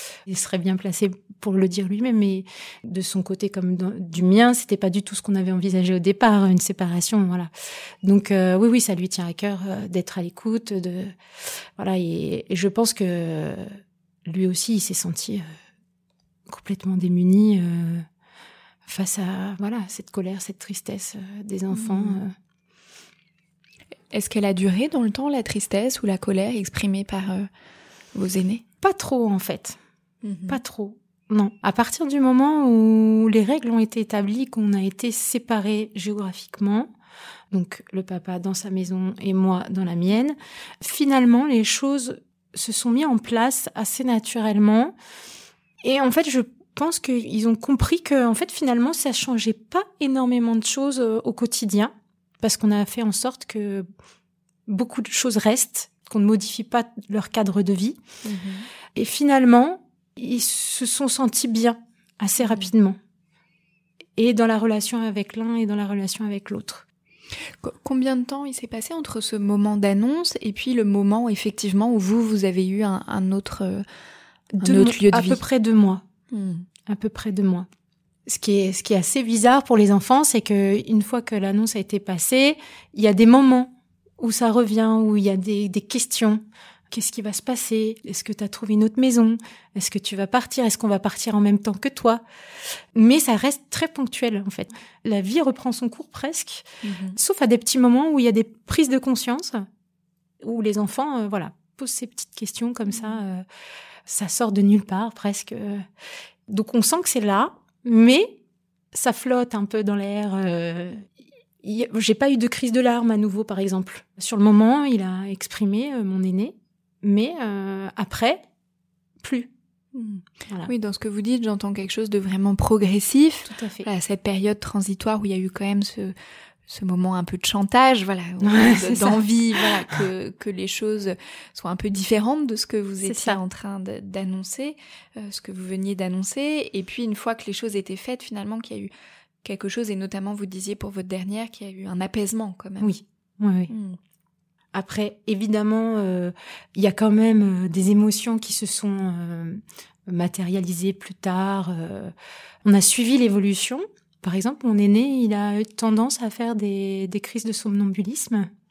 il serait bien placé pour le dire lui-même, mais de son côté comme du mien, c'était pas du tout ce qu'on avait envisagé au départ, une séparation, voilà. Donc euh, oui, oui, ça lui tient à cœur euh, d'être à l'écoute, de voilà, et, je pense que lui aussi, il s'est senti euh, complètement démuni face à voilà cette colère, cette tristesse des enfants. Mmh. Est-ce qu'elle a duré dans le temps la tristesse ou la colère exprimée par vos aînés? Pas trop en fait. Mhm. Pas trop. Non. À partir du moment où les règles ont été établies, qu'on a été séparés géographiquement, donc le papa dans sa maison et moi dans la mienne, finalement les choses se sont mises en place assez naturellement. Et en fait, je pense qu'ils ont compris que, en fait, finalement, ça changeait pas énormément de choses euh, au quotidien, parce qu'on a fait en sorte que beaucoup de choses restent, qu'on ne modifie pas leur cadre de vie. Mhm. Et finalement, ils se sont sentis bien assez rapidement. Et dans la relation avec l'un et dans la relation avec l'autre. Combien de temps il s'est passé entre ce moment d'annonce et puis le moment effectivement où vous, vous avez eu un, autre, un autre lieu de à vie? À peu près deux mois. Hmm. À peu près deux mois. Ce qui est, ce qui est assez bizarre pour les enfants, c'est que une fois que l'annonce a été passée, il y a des moments où ça revient, où il y a des, des questions, Qu'est-ce qui va se passer? Est-ce que tu as trouvé une autre maison? Est-ce que tu vas partir? Est-ce qu'on va partir en même temps que toi? Mais ça reste très ponctuel en fait. La vie reprend son cours presque, mhm. sauf à des petits moments où il y a des prises de conscience, où les enfants, euh, voilà, posent ces petites questions comme ça. Mhm. Euh, ça sort de nulle part presque. Donc on sent que c'est là, mais ça flotte un peu dans l'air. Euh, j'ai pas eu de crise de larmes à nouveau, par exemple. Sur le moment, il a exprimé, mon aîné, mais euh, après, plus. Hmm. Oui, dans ce que vous dites, j'entends quelque chose de vraiment progressif. Tout à fait. cette période transitoire où il y a eu quand même ce, ce moment un peu de chantage, voilà, d'envie, voilà, que, que les choses soient un peu différentes de ce que vous étiez en train d'annoncer, euh, ce que vous veniez d'annoncer. Et puis, une fois que les choses étaient faites, finalement, qu'il y a eu quelque chose, et notamment, vous disiez pour votre dernière, qu'il y a eu un apaisement quand même. Oui, oui, oui. Hmm. Après, évidemment, euh, il y a quand même euh, des émotions qui se sont euh, matérialisées plus tard. on a suivi l'évolution. Par exemple, mon aîné, il a eu tendance à faire des, des crises de somnambulisme.